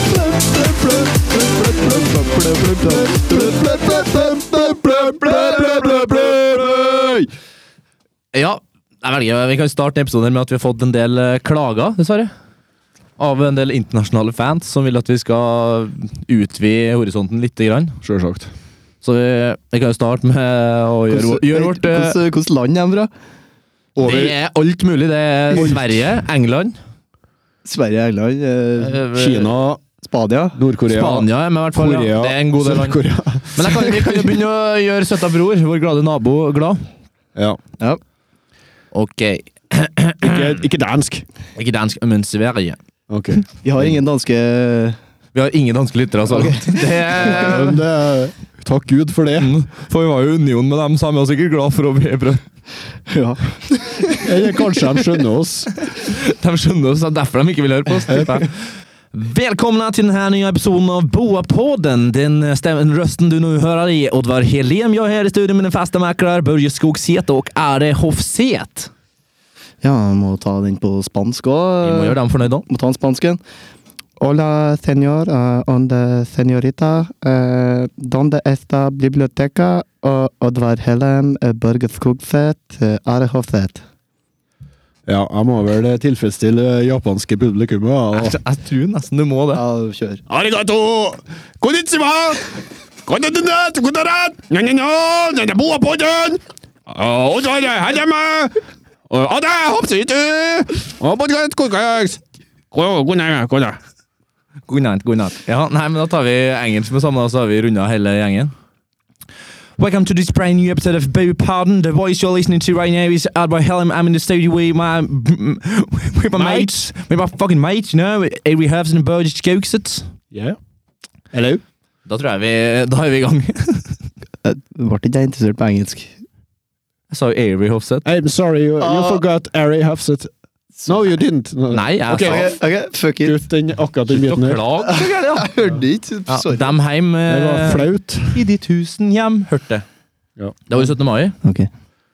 Ja, jeg velger, vi kan starte episoden med at vi har fått en del eh, klager, dessverre. Av en del internasjonale fans som vil at vi skal utvide horisonten litt. Grann. Sjølsagt. Så vi, vi kan jo starte med å gjøre, vår- gjøre vårt eh, Hvordan- hvordan land er de fra? Det er alt mulig. Det er Sverige, England, Sverige, England, eh, eh, Kina, Spania. Nord-Korea Spania er med, i hvert fall. Korea, Ja. Det er en god del land. Sør-Korea. Men jeg kan, vi kan jo begynne å gjøre søta bror, vår glade nabo, glad. Ja. Ja. Ok, Ikke, ikke dansk. ikke dansk, men Sverige. Mm. Ok. Vi eh, har ingen danske Vi har ingen danske lyttere, altså. Det er, Men det, takk Gud for det. for vi var jo i union med dem, så han var sikkert glad for å bli brød. Ja. Eller kanskje de skjønner oss. De skjønner oss, det er derfor de ikke vil høre på oss. tipper jeg. Välkomna till den här nya episoden av Boa-podden. Den eh, stäm- rösten du nu hör i Oddvar Helén. Jag är här i studion med den fasta mäklare Börje Skogseth och Are Hofseth. ja, jeg må ta den på spansk Vi må òg. gjøre dem fornøyde. Må ta den spansken. Hola, señor eh, and señorita. eh, donde está biblioteca? Og Oddvar Hellem, eh, Børge Skogseth, eh, Are Hofseth. Ja, jeg må vel tilfredsstille japanske publikummet. Jeg, da. jeg tror nesten du må det. Ja, kjør. Arigato! Konnichiwa! Konnichiwa! Konnichiwa! Nanana! Denne boa på den! 어, Og så er det her hjemme! Og det er hoppsyte! 어, Og på den kokaks! God dag, god dag. God natt, god natt. Ja, nei, men da tar vi engelsk med sammen, og så har vi runda hele gjengen. Welcome to this brand new episode of Boo Pardon. The voice you're listening to right now is Adwar Helm. I'm in the studio with my with my mates, with my fucking mates, you know, Avery Herbs and Burgess Skogset. Ja. Hello. Da tror jeg vi Da er vi i gang. Jeg Jeg ble ikke jeg interessert på engelsk. sa jo Avery Hofseth. I'm sorry, you, you Ah. forgot Ari Hafset. No, you didn't. No. Nei, jeg Ok, sa fuck Kutt den akkurat den Slutt å biten her. klage. så gærent, ja. Jeg hørte ikke. Ja, dem heim Det var eh, flaut. i de tusen hjem hørte det. Ja. Det var jo 17. mai. Ok.